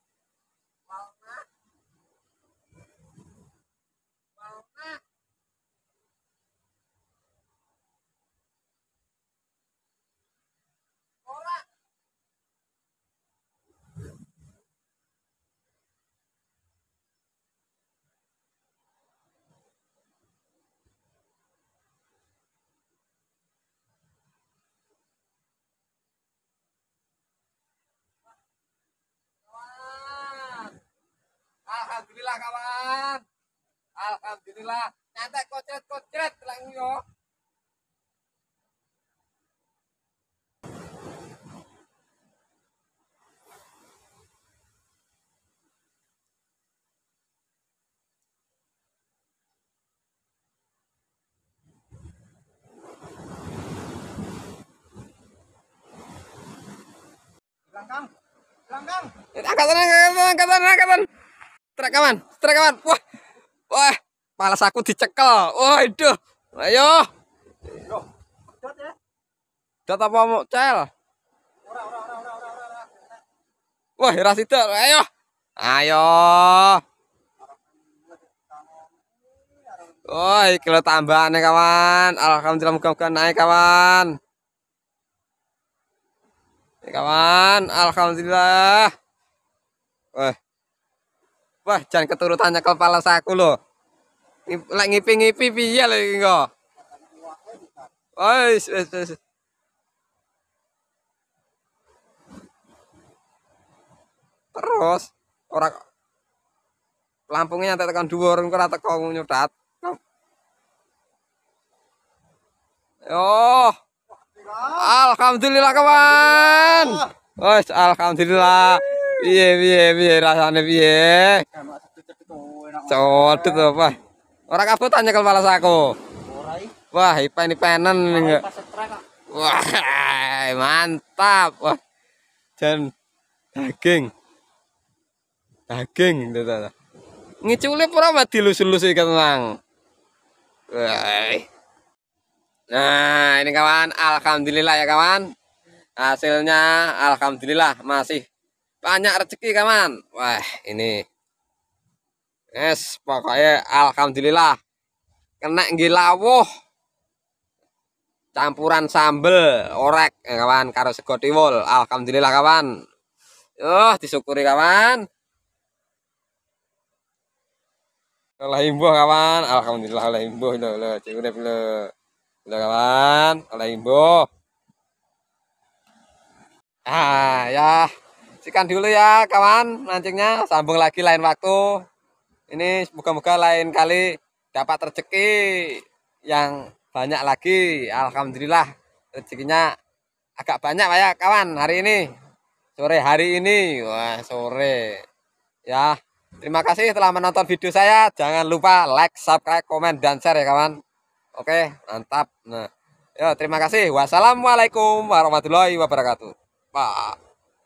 Walna. Walna. Ora. Kawan. Alhamdulillah kawan. Alhamdulillah. Nyantai kocret-kocret lang yo. Langkang. Langkang. Angkatan, angkatan, angkatan, angkatan. Trek kawan, trek kawan. Wah, wah, malas aku dicekel. Itu. Ayo. Dot ya. Mau cel? Wah, rasida. Ayo. Ayo. Wah, iki lho tambahane kawan. Alhamdulillah muga-muga naik kawan. Ya, kawan, alhamdulillah. Wah. Wah, jangan keturutannya kepala saku loh. Lek ngipi-ngipi piye lho iki kok. Wis, wis, wis. Terus ora Lampungnya nyantai tekan dhuwur engko ora teko nyudat. Yo. Alhamdulillah kawan. Wes alhamdulillah. Piye piye piye rasane piye? Itu. Codot apa? Ora kabut tanya saku. Ora i. Wah, ipa ini penen enggak. Wah, mantap. Wah. Dan daging. Daging gitu. Ngiculip ora mah dilus-lus iki tenang. Wah. Nah, ini kawan, alhamdulillah ya kawan. Hasilnya alhamdulillah masih banyak rezeki kawan. Wah, ini. Yes, pokoknya alhamdulillah. Kena ngilawuh campuran sambel orek ya kawan karo sego alhamdulillah kawan. Yuh, disyukuri kawan. Allah imbuh kawan. Alhamdulillah Allah imbuh. Lho cek urip lho. Lho kawan. Allah imbuh. Ah ya sekian dulu ya kawan mancingnya sambung lagi lain waktu ini semoga-moga lain kali dapat rezeki yang banyak lagi alhamdulillah rezekinya agak banyak ya kawan hari ini sore hari ini wah sore ya Terima kasih telah menonton video saya. Jangan lupa like, subscribe, komen, dan share ya kawan. Oke, mantap. Nah, ya terima kasih. Wassalamualaikum warahmatullahi wabarakatuh. Pak.